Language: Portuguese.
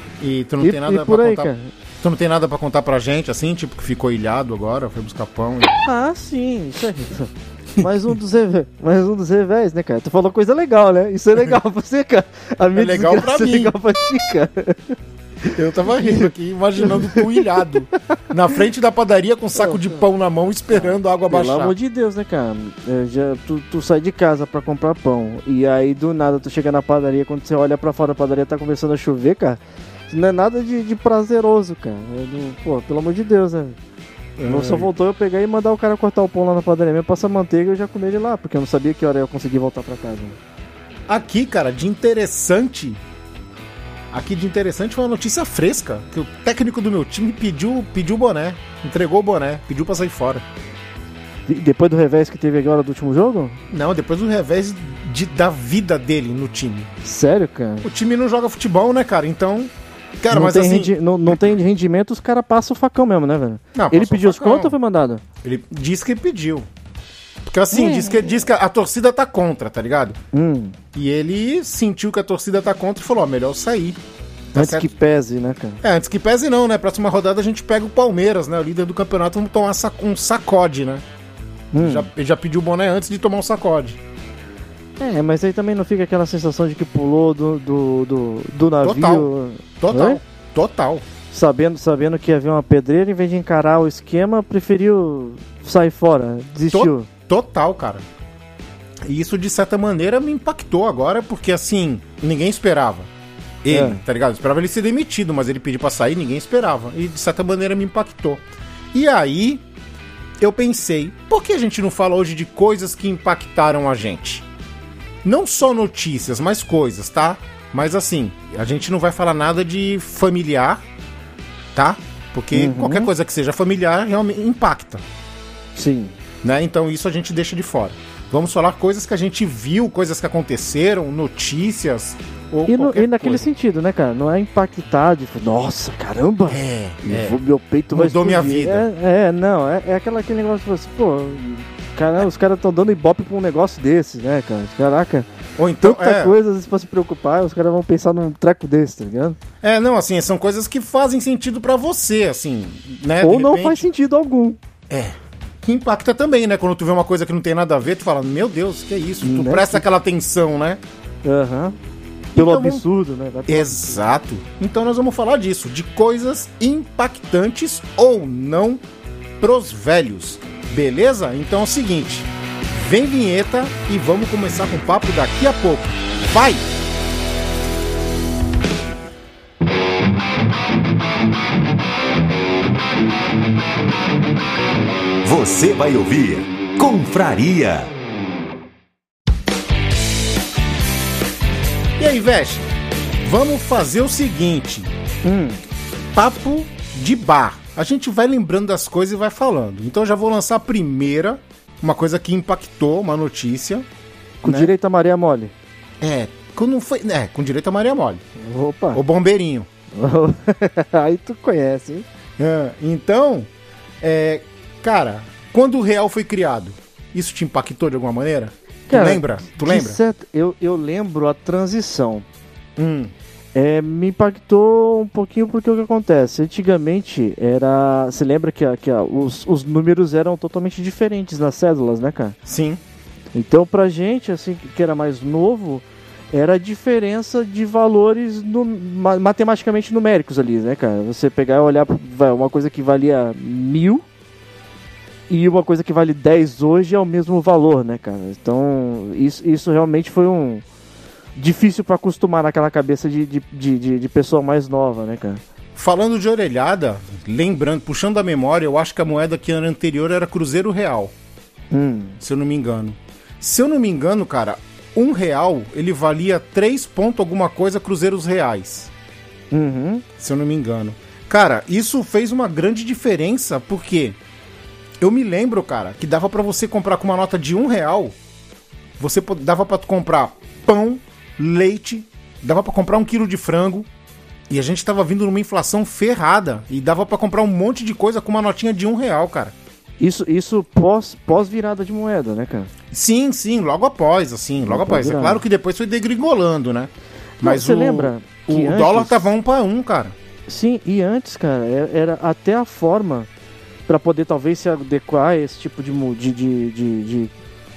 E tu não e, tem nada e por pra aí, contar. cara. Tu não tem nada pra contar pra gente, assim, tipo, que ficou ilhado agora, foi buscar pão. e- Ah, sim, isso aí. Mais um dos revés, mais um dos revés, né, cara? Tu falou coisa legal, né? Isso é legal pra você, cara. A minha legal desgraça pra é mim. legal pra ti, cara. Eu tava rindo aqui, imaginando tu ilhado. Na frente da padaria com um saco de pão na mão, esperando a água Pelo baixar. amor de Deus, né, cara? É, já, tu, tu sai de casa pra comprar pão e aí do nada tu chega na padaria, quando você olha pra fora da padaria tá começando a chover, cara. Não é nada de, de prazeroso, cara. É do- pô, pelo amor de Deus, né? Não só voltou eu pegar e mandar o cara cortar o pão lá na padaria mesmo, passar manteiga e eu já comer ele lá, porque eu não sabia que hora eu conseguir voltar pra casa. Aqui, cara, de interessante. Aqui de interessante foi uma notícia fresca. Que o técnico do meu time pediu pediu o boné. Entregou o boné, pediu pra sair fora. E depois do revés que teve agora do último jogo? Não, depois do revés de- da vida dele no time. Sério, cara? O time não joga futebol, né, cara? Então. Cara, não, mas tem assim. rendi- não, não tem rendimento, os caras passam o facão mesmo, né, velho? Não, Ele pediu os contas ou foi mandado? Ele disse que pediu. Porque assim, É. diz, que, diz que a torcida tá contra, tá ligado? Hum, E ele sentiu que a torcida tá contra e falou, ó, melhor sair. Tá antes certo? que pese, né, cara? É, antes que pese não, né? Próxima rodada a gente pega o Palmeiras, né? O líder do campeonato, vamos tomar um sacode, né? Hum. Já, ele já pediu o boné antes de tomar um sacode. É, mas aí também não fica aquela sensação de que pulou do, do, do, do navio. Total. Total. Oi? Total. Sabendo, sabendo que havia uma pedreira, em vez de encarar o esquema, preferiu sair fora, desistiu. Total, cara. E isso, de certa maneira, me impactou agora, porque assim, ninguém esperava. Ele, É. tá ligado? Eu esperava ele ser demitido, mas ele pediu pra sair, ninguém esperava. E de certa maneira me impactou. E aí, eu pensei, por que a gente não fala hoje de coisas que impactaram a gente? Não só notícias, mas coisas, tá? Mas assim, a gente não vai falar nada de familiar, tá? Porque Uhum. qualquer coisa que seja familiar realmente impacta Sim. né? Então isso a gente deixa de fora. Vamos falar coisas que a gente viu, coisas que aconteceram, notícias ou E, no- e naquele coisa. sentido, né, cara? Não é impactar de. Nossa, caramba! É, é. vou- Meu peito vai Mudou minha explodir. vida. É, é, não, é, é aquela, aquele negócio que assim, pô, cara, os caras estão dando ibope pra um negócio desse, né, cara? Caraca, Ou então, tanta é, coisa às vezes pra se preocupar, os caras vão pensar num treco desse, tá ligado? é, não, assim, são coisas que fazem sentido pra você, assim, né? Ou de não repente, faz sentido algum. Que impacta também, né? Quando tu vê uma coisa que não tem nada a ver, tu fala, meu Deus, que é isso? Tu Né? presta aquela atenção, né? Aham. Pelo Então, absurdo, né? Exato. Então nós vamos falar disso, de coisas impactantes ou não pros velhos. Beleza? Então é o seguinte, vem vinheta e vamos começar com o papo daqui a pouco. Vai! Você vai ouvir Confraria. E aí, Veste? Vamos fazer o seguinte, Hum, papo de bar. A gente vai lembrando das coisas e vai falando. Então eu já vou lançar a primeira, uma coisa que impactou, uma notícia. com Né? direito a Maria Mole. É, quando foi, é, com direito a Maria Mole. Opa. O bombeirinho. Aí tu conhece, hein? É, então, é, cara, quando o real foi criado, isso te impactou de alguma maneira? Cara, tu lembra? Tu lembra? certo- eu, eu lembro a transição. Hum, É, me impactou um pouquinho porque o que acontece? Antigamente era. Você lembra que, a- que a- os, os números eram totalmente diferentes nas cédulas, né, cara? sim. Então pra gente, assim, que- era mais novo, era a diferença de valores no- ma- matematicamente numéricos ali, né, cara? Você pegar e olhar uma coisa que valia mil e uma coisa que vale 10 hoje é o mesmo valor, né, cara? Então isso, isso realmente foi um. Difícil pra acostumar naquela cabeça de, de, de, de- pessoa mais nova, né, cara? Falando de orelhada, lembrando, puxando a memória, eu acho que a moeda que era anterior era Cruzeiro Real, Hum, se eu não me engano. Se eu não me engano, cara, um real ele valia 3 ponto alguma coisa cruzeiros reais. uhum, se eu não me engano. Cara, isso fez uma grande diferença porque eu me lembro, cara, que dava pra você comprar com uma nota de um real, você dava tu comprar pão, leite, dava pra comprar um quilo de frango e a gente tava vindo numa inflação ferrada e dava pra comprar um monte de coisa com uma notinha de um real, cara. Isso, isso pós, pós virada de moeda, né, cara? Sim, sim, logo após, assim, logo Logo após. É virada. claro que depois foi degringolando, né? Mas você lembra o antes- dólar tava um pra um, cara. Sim, e antes, cara, é- era até a forma pra poder talvez se adequar a esse tipo de, de, de, de, de